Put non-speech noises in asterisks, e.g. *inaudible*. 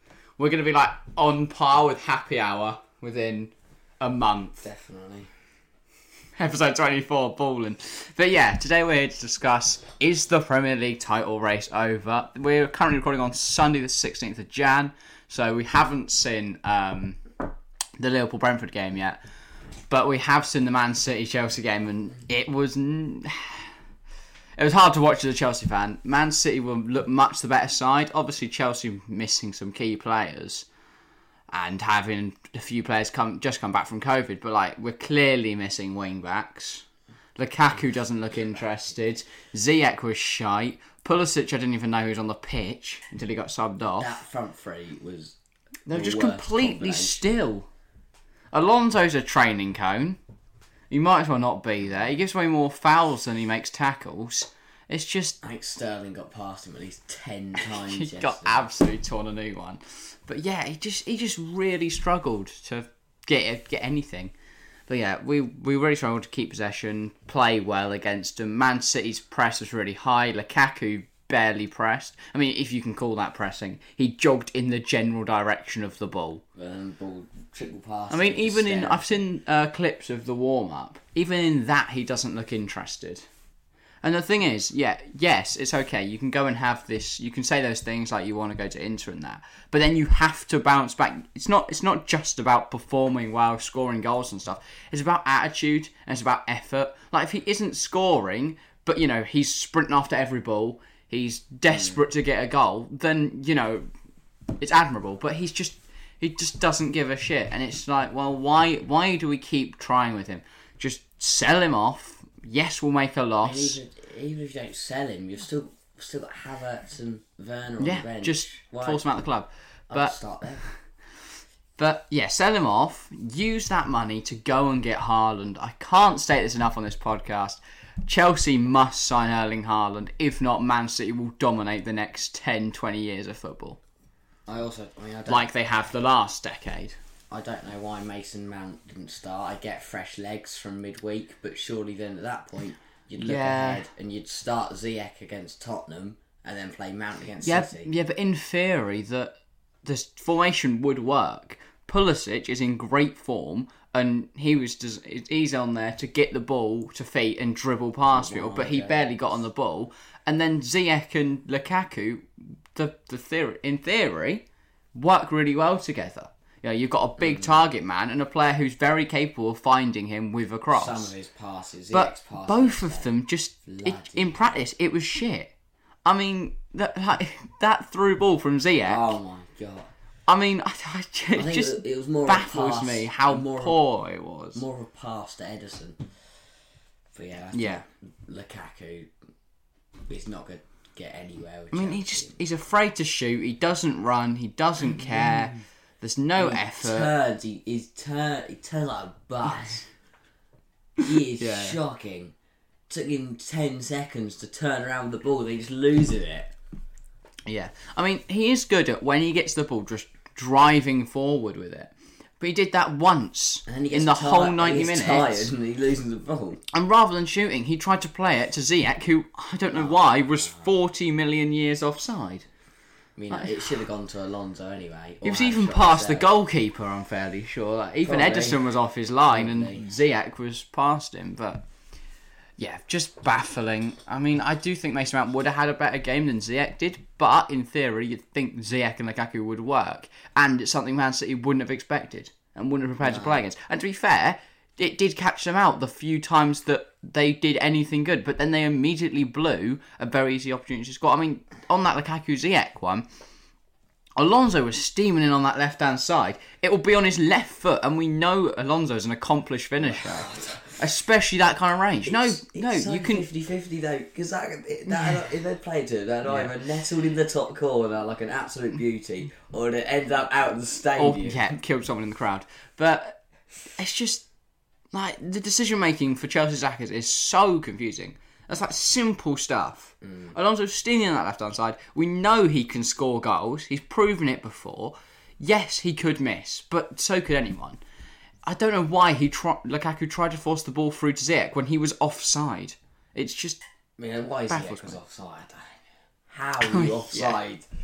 We're gonna be like on par with Happy Hour within a month Definitely. episode 24 balling but yeah today we're here to discuss is the premier league title race over we're currently recording on sunday the 16th of jan so we haven't seen um, the liverpool brentford game yet but we have seen the man city chelsea game and it was n- *sighs* it was hard to watch as a chelsea fan man city will look much the better side obviously chelsea missing some key players and having a few players come just come back from COVID, but like we're clearly missing wing backs. Lukaku doesn't look interested. Ziyech was shite. Pulisic, I didn't even know he was on the pitch until he got subbed That off. front three was. They're the just worst completely combination. still. Alonso's a training cone. He might as well not be there. He gives away more fouls than he makes tackles. It's just I think Sterling got past him at least ten *laughs* times. he yesterday. got absolutely torn a new one. But yeah, he just he just really struggled to get get anything. But yeah, we we really struggled to keep possession, play well against them. Man City's press was really high. Lukaku barely pressed. I mean, if you can call that pressing, he jogged in the general direction of the ball. But then the ball triple pass. I mean, it was even in scary. I've seen uh, clips of the warm up. Even in that, he doesn't look interested. And the thing is, yeah, yes, it's okay. You can go and have this. You can say those things like you want to go to Inter and that, but then you have to bounce back. It's not. It's not just about performing well, scoring goals and stuff. It's about attitude and it's about effort. Like if he isn't scoring, but you know he's sprinting after every ball, he's desperate to get a goal. Then you know it's admirable, but he's just he just doesn't give a shit, and it's like, well, why why do we keep trying with him? Just sell him off. Yes, we'll make a loss. even, even if you don't sell him, you've still still got Havertz and Werner on Yeah, the bench. just Why force him out of the club. not But start there? but yeah, sell him off. Use that money to go and get Haaland. I can't state this enough on this podcast. Chelsea must sign Erling Haaland. If not, Man City will dominate the next 10, 20 years of football, I also, I mean, I don't, like they have the last decade. I don't know why Mason Mount didn't start. I get fresh legs from midweek, but surely then at that point you'd look Yeah. ahead and you'd start Ziyech against Tottenham and then play Mount against Yeah, City. yeah, but in theory, that this formation would work. Pulisic is in great form, and he was des- he's on there to get the ball to feet and dribble past people, but he barely got on the ball. And then Ziyech and Lukaku, the the theory in theory, work really well together. You know, you've got a big target man and a player who's very capable of finding him with a cross. Some of his passes, But Ziyech's passes. both of them just it, Bloody in practice it was shit. I mean that like, *laughs* that through ball from Ziyech. Oh my god! I mean, *laughs* I, I ju- I it think just it, it was more of a baffles pass, me how more of a- poor it was. more of a pass to Edison. But yeah, I think yeah, Lukaku is not going to get anywhere. With I mean, he just he's afraid to shoot. He doesn't run. He Mm. doesn't care. There's no effort. turns. He is turn. He turns like a *laughs* bus. he is Yeah. shocking. Took him ten seconds to turn around the ball. They just losing it. Yeah, I mean, he is good at when he gets the ball, just driving forward with it. But he did that once And then he gets in the tired- whole ninety he gets minutes. Tired and he loses the ball. And rather than shooting, he tried to play it to Ziyech, who I don't know why was 40 million years offside. I mean, it should have gone to Alonso anyway. He was even past the goalkeeper, I'm fairly sure. Like, even Probably. Edison was off his line and Ziyech was past him. But yeah, just baffling. I mean, I do think Mason Mount would have had a better game than Ziyech did, but in theory, you'd think Ziyech and Lukaku would work. And it's something Man City wouldn't have expected and wouldn't have prepared to play against. And to be fair, it did catch them out the few times that they did anything good, but then they immediately blew a very easy opportunity to score. I mean, on that Lukaku Ziyech one, Alonso was steaming in on that left hand side. It will be on his left foot, and we know Alonso's an accomplished finisher, especially that kind of range. No, no, you can. 50-50 though, because that, it- that if they played to it, that either nestled in the top corner like an absolute beauty, or it ends up out in the Or, stadium. yeah, killed someone in the crowd. But it's just like the decision making for Chelsea attackers is so confusing. That's like simple stuff. Mm. Alonso's stealing that left hand side. We know he can score goals. He's proven it before. Yes, he could miss, but so could anyone. I don't know why he tri- Lukaku tried to force the ball through to Ziyech when he was offside. It's just I mean, why is he Baffles me. offside? How *laughs* are you offside?